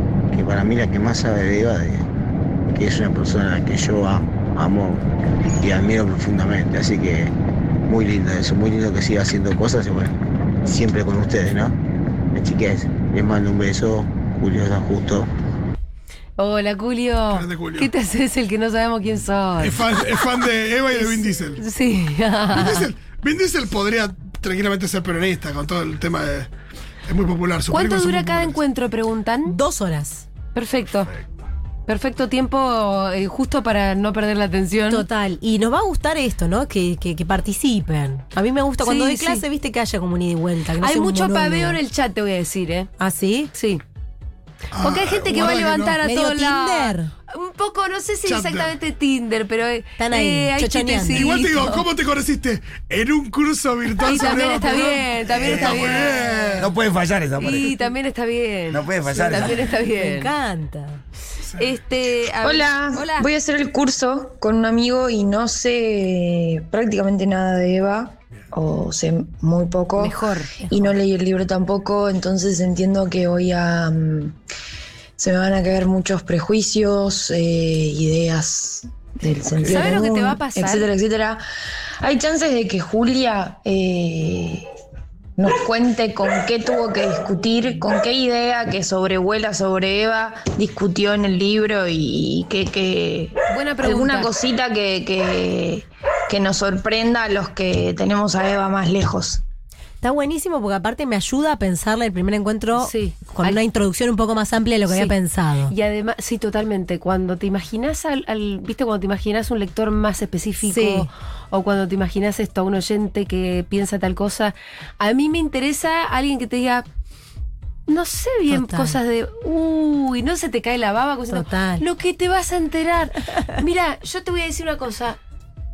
que para mí la que más sabe de Eva, de- que es una persona a la que yo a- amo y admiro profundamente, así que muy lindo eso, muy lindo que siga haciendo cosas y bueno, siempre con ustedes, ¿no? Eh, Chiques, les mando un beso, Julio San Justo. Hola, Julio. Grande, Julio. ¿Qué te haces el que no sabemos quién Es sos? fan, es fan de Eva y de Vin Diesel. Vin Sí. Diesel. Vin Diesel podría tranquilamente ser peronista con todo el tema de. Es muy popular. sus ¿Cuánto películas son dura muy cada populares. encuentro? Preguntan. Dos horas. Perfecto. Perfecto tiempo, eh, justo para no perder la atención. Total. Y nos va a gustar esto, ¿no? Que, que- que participen. A mí me gusta cuando Sí, doy clase, sí. viste, que haya como un ida y vuelta. que no Hay sea un mucho monólogo. paveo en el chat, te voy a decir, ¿eh? ¿Ah, sí? Sí. Porque hay Ah, gente que va a guarda no. levantar a ¿Medio todos lados. Tinder? Un poco, no sé si Chandler. exactamente Tinder, pero. eh, Están ahí, eh, hay chochoneando. chistecitos. Igual te digo, ¿cómo te conociste? En un curso virtual. Y sobre también Eva está Perón. bien, también está muy bien. No puede fallar esa pareja. Y también está bien. No puede fallar. Sí, también está Me bien. encanta. Este, a ver- Hola, hola. voy a hacer el curso con un amigo y no sé prácticamente nada de Eva, o sé muy poco, Mejor. y no leí el libro tampoco, entonces entiendo que voy a... mm, se me van a caer muchos prejuicios, eh, ideas del sentido ¿Sabes lo que te común, va a pasar? etcétera, etcétera. Hay chances de que Julia... eh, nos cuente con qué tuvo que discutir, con qué idea que sobrevuela sobre Eva discutió en el libro y que, que Buena pregunta. alguna cosita que, que, que nos sorprenda a los que tenemos a Eva más lejos. Está buenísimo porque aparte me ayuda a pensarle el primer encuentro Sí. con Al- una introducción un poco más amplia de lo que Sí. había pensado. Y además, sí, totalmente. Cuando te imaginas al, al- viste, cuando te imaginas un lector más específico Sí. o cuando te imaginas esto a un oyente que piensa tal cosa, a mí me interesa alguien que te diga, no sé bien Total. cosas de, uy, no se te cae la baba, cosas Total. Lo que te vas a enterar. Mira, yo te voy a decir una cosa.